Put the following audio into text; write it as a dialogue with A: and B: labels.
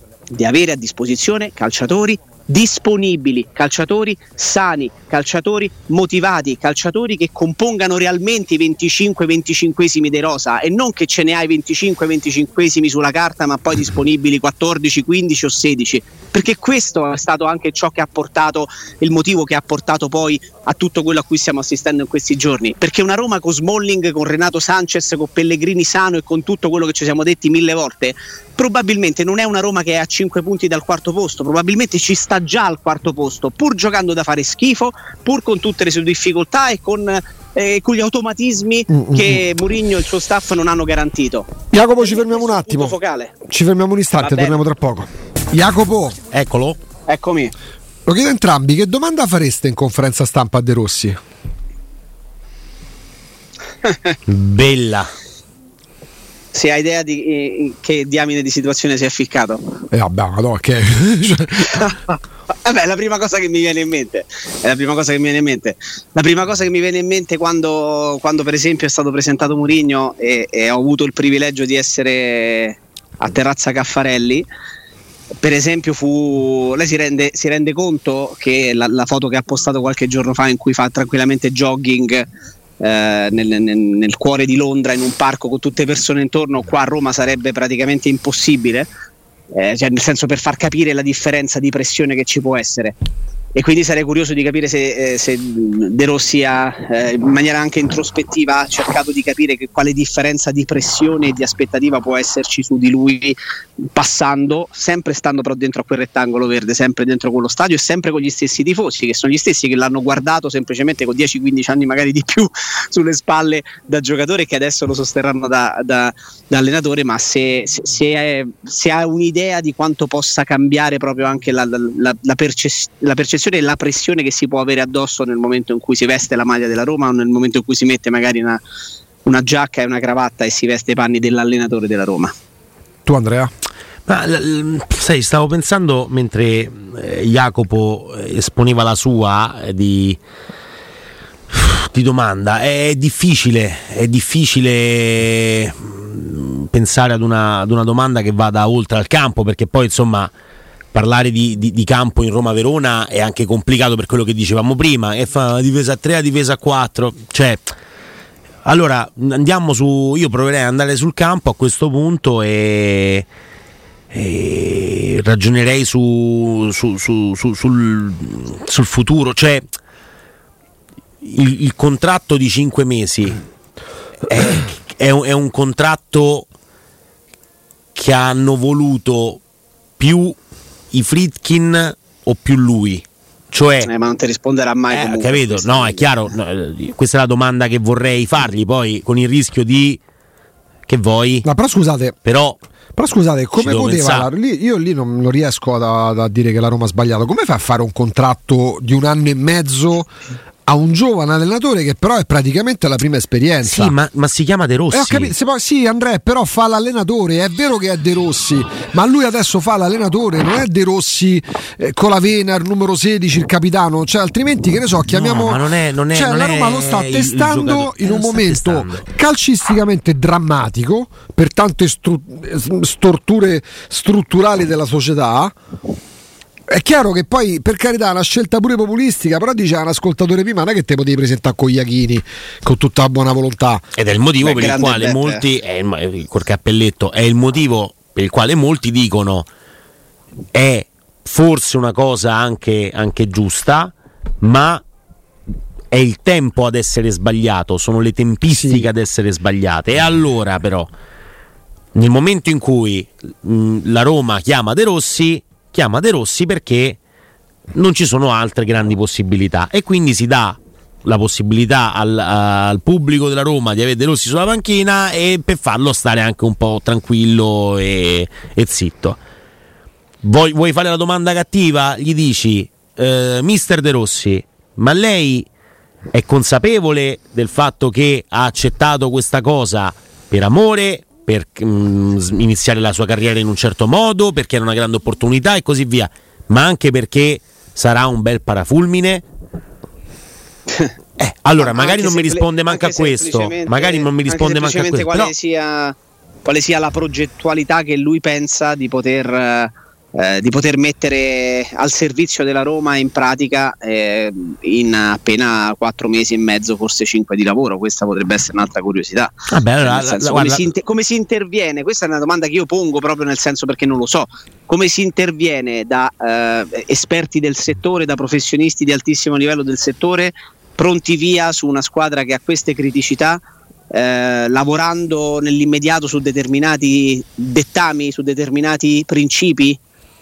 A: di avere a disposizione calciatori disponibili, calciatori sani, calciatori motivati, calciatori che compongano realmente i 25-25esimi dei Rosa. E non che ce ne hai 25-25esimi sulla carta ma poi disponibili 14, 15 o 16 perché questo è stato anche ciò che ha portato il motivo che ha portato poi a tutto quello a cui stiamo assistendo in questi giorni. Perché una Roma con Smalling, con Renato Sanchez, con Pellegrini sano e con tutto quello che ci siamo detti mille volte probabilmente non è una Roma che è a 5 punti dal quarto posto, probabilmente ci sta già al quarto posto, pur giocando da fare schifo, pur con tutte le sue difficoltà e con, eh, con gli automatismi mm-hmm. che Mourinho e il suo staff non hanno garantito.
B: Jacopo, ci fermiamo un attimo. Focale. Ci fermiamo un istante, torniamo tra poco. Jacopo,
C: eccolo.
A: Eccomi.
B: Lo chiedo a entrambi, che domanda fareste in conferenza stampa a De Rossi?
C: Bella
A: se hai idea di eh, che diamine di situazione si è ficcato.
B: Eh vabbè, no, che...
A: vabbè, la prima cosa che mi viene in mente è la prima cosa che mi viene in mente. La prima cosa che mi viene in mente quando, quando per esempio è stato presentato Murigno e, e ho avuto il privilegio di essere a Terrazza Caffarelli per esempio fu, lei si rende, si rende conto che la, la, foto che ha postato qualche giorno fa in cui fa tranquillamente jogging eh, nel, nel, nel, cuore di Londra in un parco con tutte persone intorno, qua a Roma sarebbe praticamente impossibile, eh, cioè nel senso per far capire la differenza di pressione che ci può essere e quindi sarei curioso di capire se, eh, se De Rossi ha eh, in maniera anche introspettiva cercato di capire che, quale differenza di pressione e di aspettativa può esserci su di lui passando, sempre stando però dentro a quel rettangolo verde, sempre dentro quello stadio e sempre con gli stessi tifosi, che sono gli stessi che l'hanno guardato semplicemente con 10-15 anni magari di più sulle spalle da giocatore che adesso lo sosterranno da, da, da allenatore, ma se, se, è, se, ha un'idea di quanto possa cambiare proprio anche la, la, la, la percezione percezione e la pressione che si può avere addosso nel momento in cui si veste la maglia della Roma o nel momento in cui si mette magari una, una giacca e una cravatta e si veste i panni dell'allenatore della Roma.
B: Tu Andrea?
C: Ma, sai, stavo pensando mentre eh, Jacopo eh, esponeva la sua eh, di, di, domanda, è difficile, è difficile mm, pensare ad una, ad una domanda che vada oltre al campo perché poi insomma parlare di, di, di, campo in Roma-Verona è anche complicato per quello che dicevamo prima, e fa difesa a 3 a difesa a 4, cioè allora andiamo su. Io proverei ad andare sul campo a questo punto e, e ragionerei su, su, su, sul, sul, futuro. Cioè, il, il, contratto di 5 mesi è, è, un, è un contratto che hanno voluto più i Fritkin o più lui. Cioè,
A: eh, ma non ti risponderà mai.
C: Eh, capito? No, è chiaro. No, eh, questa è la domanda che vorrei fargli. Poi con il rischio di. Che vuoi?
B: No, però scusate.
C: Però.
B: Però scusate, come poteva? Lì, io lì non, non riesco a, a, dire che la Roma ha sbagliato. Come fa a fare un contratto di un anno e mezzo a un giovane allenatore che però è praticamente la prima esperienza.
C: Sì, ma, ma si chiama De Rossi. Eh,
B: capito, se sì, Andrea, però fa l'allenatore. È vero che è De Rossi, ma lui adesso fa l'allenatore, non è De Rossi eh, con la vena, il numero 16, il capitano. Cioè, altrimenti, che ne so, chiamiamo.
C: No, ma non è, non è,
B: cioè,
C: non
B: la Roma lo sta testando in un momento
C: testando.
B: calcisticamente drammatico per tante stru- storture strutturali della società è chiaro che poi, per carità, è una scelta pure populistica, però dice un ascoltatore prima, non è che te potevi presentare con Iachini con tutta la buona volontà.
C: Ed è il motivo Beh, per il quale bet. molti, è il, col cappelletto, è il motivo per il quale molti dicono è forse una cosa anche, anche giusta, ma è il tempo ad essere sbagliato, sono le tempistiche sì. ad essere sbagliate. E allora però, nel momento in cui mh, la Roma chiama De Rossi chiama De Rossi perché non ci sono altre grandi possibilità e quindi si dà la possibilità al, al, pubblico della Roma di avere De Rossi sulla panchina e per farlo stare anche un po' tranquillo e, e zitto. Vuoi, vuoi, fare la domanda cattiva? Gli dici, eh, mister De Rossi, ma lei è consapevole del fatto che ha accettato questa cosa per amore per mh, mm, iniziare la sua carriera in un certo modo, perché era una grande opportunità e così via, ma anche perché sarà un bel parafulmine. Eh, allora, ma magari non mi risponde manco a questo, magari non mi risponde manco a questo.
A: Quale, no. sia, quale sia la progettualità che lui pensa di poter eh, di poter mettere al servizio della Roma in pratica eh, in appena quattro mesi e mezzo, forse cinque di lavoro. Questa potrebbe essere un'altra curiosità.
C: Vabbè, allora, senso,
A: la,
C: come,
A: si inter- come, si interviene? Questa è una domanda che io pongo proprio nel senso perché non lo so. Come si interviene da eh, esperti del settore, da professionisti di altissimo livello del settore, pronti via su una squadra che ha queste criticità? Eh, lavorando nell'immediato su determinati dettami, su determinati principi